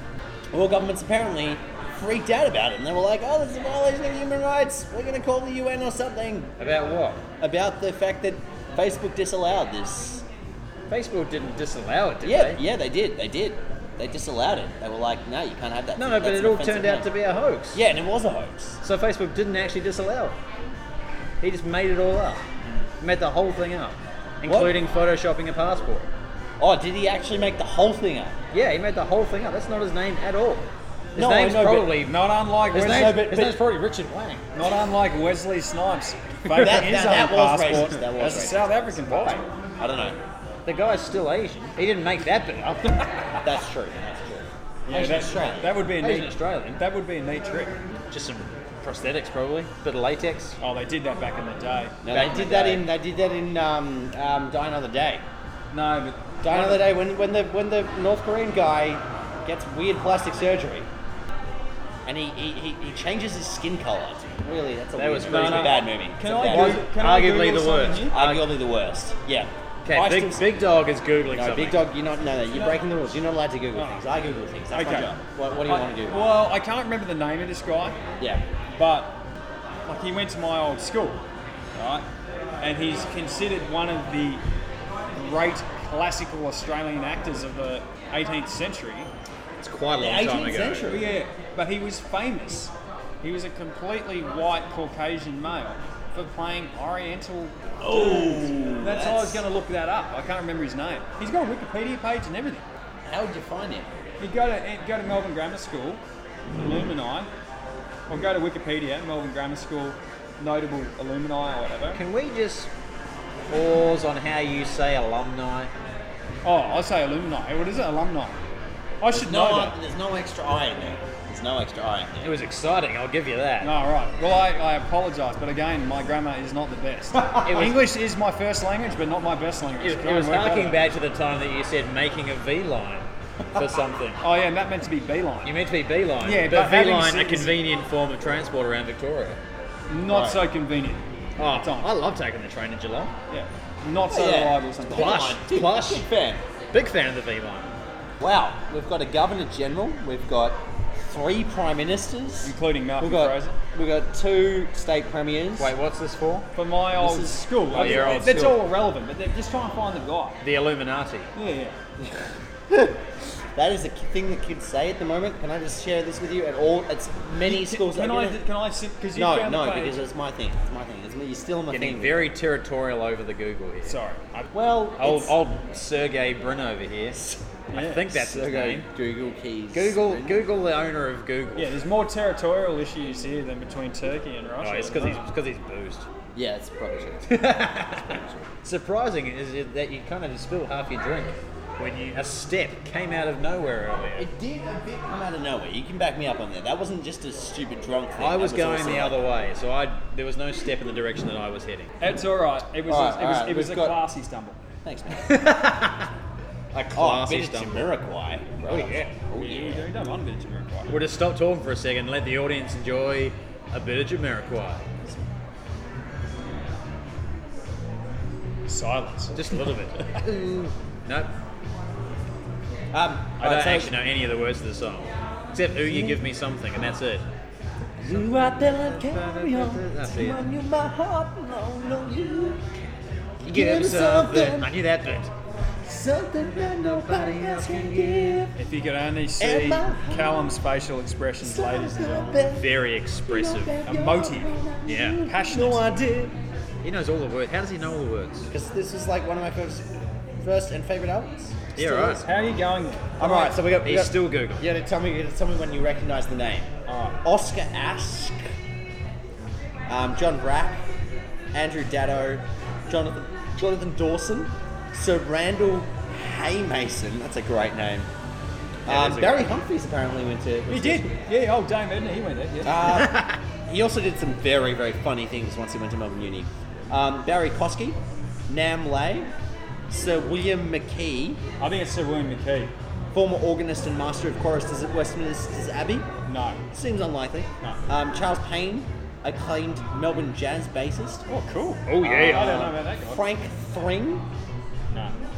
Well, governments apparently freaked out about it, and they were like, "Oh, this is a violation of human rights. We're going to call the UN or something." About what? About the fact that Facebook disallowed this. Facebook didn't disallow it, did Yeah, they? yeah, they did. They did. They disallowed it. They were like, "No, you can't have that." No, That's but it an all offensive turned out to name." be a hoax. Yeah, and it was a hoax. So Facebook didn't actually disallow it. He just made it all up. Hmm. Made the whole thing up, including photoshopping a passport. Oh, did he actually make the whole thing up? Yeah, he made the whole thing up. That's not his name at all. His No, I name's know, but- probably Not unlike His Wesley, name's- his his name's name's probably Richard Wang. Not unlike Wesley Snipes That- faking that- his that own was passport racist, that was as a racist. South African passport. I don't know. the guy's still Asian. He didn't make that bit up. That's true. That's true. Yeah, Asian that, Australian. that would be a Asian neat Australian. That would be a neat trick. Just some prosthetics, probably. Bit of latex. Oh, they did that back in the day. No, Back they in did the that day. in. They did that in um, um, Die Another Day. No, but Die Another Day when when the when the North Korean guy gets weird plastic surgery, and he he, he, he changes his skin color. Really, that's a That weird was movie. pretty It's a bad. bad movie. It's Can a I bad do- movie. can I Arguably Google the worst. something here? Arguably the worst. Yeah. I Okay, big, still- big dog is googling No, something. big dog. You're not. No, no. You're No. breaking the rules. You're not allowed to Google Oh. No. things. I Google things. That's my Okay. job. What, what do you I- want to do? Well, I can't remember the name of this guy, yeah. but like he went to my old school, right? And he's considered one of the great classical Australian actors of the 18th century. It's quite a long The time 18th ago. century. Oh yeah, but he was famous. He was a completely white Caucasian male for playing Oriental. Oh. That's, how I was going to look that up. I can't remember his name. He's got a Wikipedia page and everything. How would you find it? You go to eh, go to Melbourne Grammar School, alumni, or go to Wikipedia, Melbourne Grammar School, notable alumni or whatever. Can we just pause on how you say alumni? Oh, I say alumni. What is it? Alumni. I should No, know that. there's no extra I in there. There's no extra I in It there. was exciting, I'll give you that. No, right. Well, I, I apologise, but again, my grammar is not the best. was- English is my first language, but not my best language. It, Go it and was work that harking out. back to the time that you said making a V line for something. Oh yeah, and that meant to be beeline. You meant to be V line, Yeah, but, but V having line a seen- convenient form of transport around Victoria. Not Right. so convenient. Oh, Tom. I love taking the train to Geelong. Yeah. Not so reliable sometimes. Oh, Plush, Dude, plush. Big fan. Big fan of the V line. Wow, we've got a governor general. We've got three prime ministers. Including Malcolm We've got Fraser. we've got two state premiers. Wait, what's this for? For my old is- school. Oh, your old that's school. all irrelevant, but they're just trying to find the guy. The Illuminati. Yeah, yeah. That is a k- thing that kids say at the moment. Can I just share this with you? At all, it's many schools. Can, are I? gonna- Can I? Because you No, found the no, page. because it's my thing. It's my thing. It's me. You're still on my Getting thing. very territorial over the Google here. Sorry. I, well. Old, it's- old Sergey Brin over here. I Yeah. think that's his Sergey name. Google keys. Google, Google, the owner of Google. yeah, there's more territorial issues here than between Turkey and Russia. Oh, it's because he's because he's boozed. Yeah, it's probably true. Surprising is it that you kind of just spilled half your drink when you a step came out of nowhere earlier. it did a bit come out of nowhere. You can back me up on that. That wasn't just a stupid drunk thing. I That was going also the like- other way, so I there was no step in the direction that I was heading. It's all right. It was. All right, it all was. right, It was a we've got- classy stumble. Thanks, man. A Oh, I classy bet it's stumble. Jamiroquai. Oh yeah. Oh You yeah. don't- you don't mind a bit of Jamiroquai. We'll just stop talking for a second and let the audience enjoy a bit of Jamiroquai. Silence. Just a little bit. nope. Um, I don't actually know any of the words to the song. Except Ooh, you give me something, and that's it. You out there like carry on. That's it. Run you my heart belong on you. You Give me something. I knew that bit. Something that nobody else can give. If you could only see And my- Callum's facial expressions, ladies and gentlemen. Very expressive. Emotive. Yeah. Passionate. No idea. He knows all the words. How does he know all the words? Because this is like one of my first, first and favorite albums. Yeah, Still right. is. How are you going there? All right, so we got. we He's got- still Googling. You gotta tell me. You gotta tell me when you recognise the name. Uh, All right. Oscar Ask, um, John Brack, Andrew Dado, Jonathan, Jonathan Dawson, Sir Randall Haymason. That's a great name. Yeah, Um, that's a Barry great- Humphries apparently went to. He did. Yeah, old Dame Edna, he went there. Yeah. Uh, he also did some very very funny things once he went to Melbourne Uni. Um, Barry Kosky, Nam Lay, Sir William McKee, I think it's Sir William McKee. former organist and master of choristers at Westminster Abbey. No. Seems unlikely. No. Um, Charles Payne, acclaimed Melbourne jazz bassist. Oh, cool. Oh, yeah. I don't know about that guy. Frank Thring no.